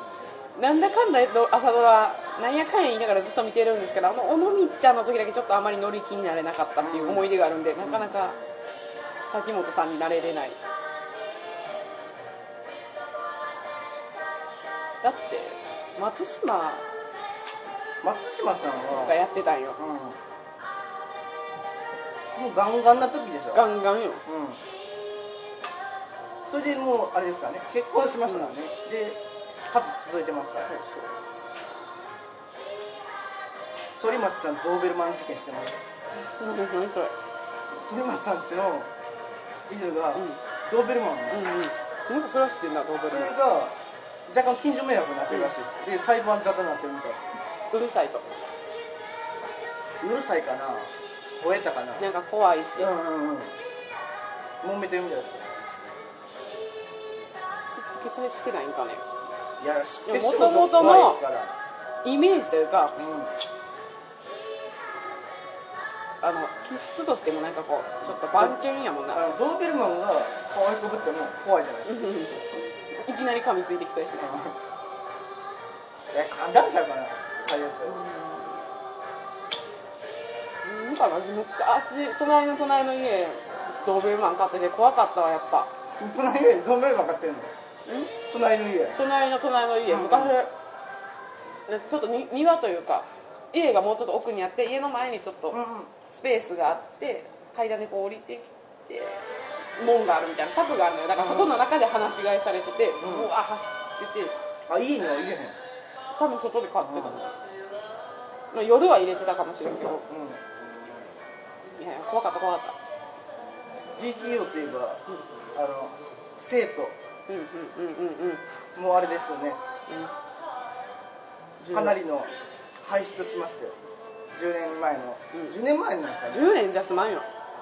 なんだかんだ朝ドラ、なんやかんや言いながらずっと見てるんですけど、あの、尾道ちゃんの時だけちょっとあまり乗り気になれなかったっていう思い出があるんで、なかなか滝本さんになれれない。だって、松島松島さんがは、やってたんよ。うん。もうガンガンな時でしょガン。ンガンうよ。ん。それでもう、あれですかね、結婚しましたからね。で、かつ続いてますから。反町さん、ドーベルマン事件してます。何それそれ。反町さんちの犬がうん、ドーベルマンなのうんうん。なんかそれは知ってんだ、動物それが若干近所迷惑になってるらしいです、で裁判沙汰になってるみたいうるさいと。うるさいかな吠えたかななんか怖いし。うんうんうん揉めてるみたいですしつけさえしてないんかねいやしでも元々の怖いですからイメージというかうんあの気質としてもなんかこうちょっと番犬やもんなあのドーベルマンが可愛くぶっても怖いじゃないですか、いきなり噛みついてきそうやしねえ噛んだんちゃうかな最悪うんなんかな昔隣の隣の家ドーベルマン飼ってて怖かったわやっぱ隣の家にドーベルマン飼ってんのん隣の家隣の隣の家うん昔なんかちょっとに庭というか家がもうちょっと奥にあって家の前にちょっとうんうんスペースがあって階段でこう降りてきて門があるみたいな柵があるのよだからそこの中で話し飼いされてて、ううんわ走っててあ家には入れへん多分外で飼ってたの、まあ夜は入れてたかもしれんけどうんいや怖かった怖かった GTO といえばあの生徒うんうんうんうんうんもあれですよねうんかなりの輩出しましたよ10年前の、うん10年前なんですかね10年じゃすまんよ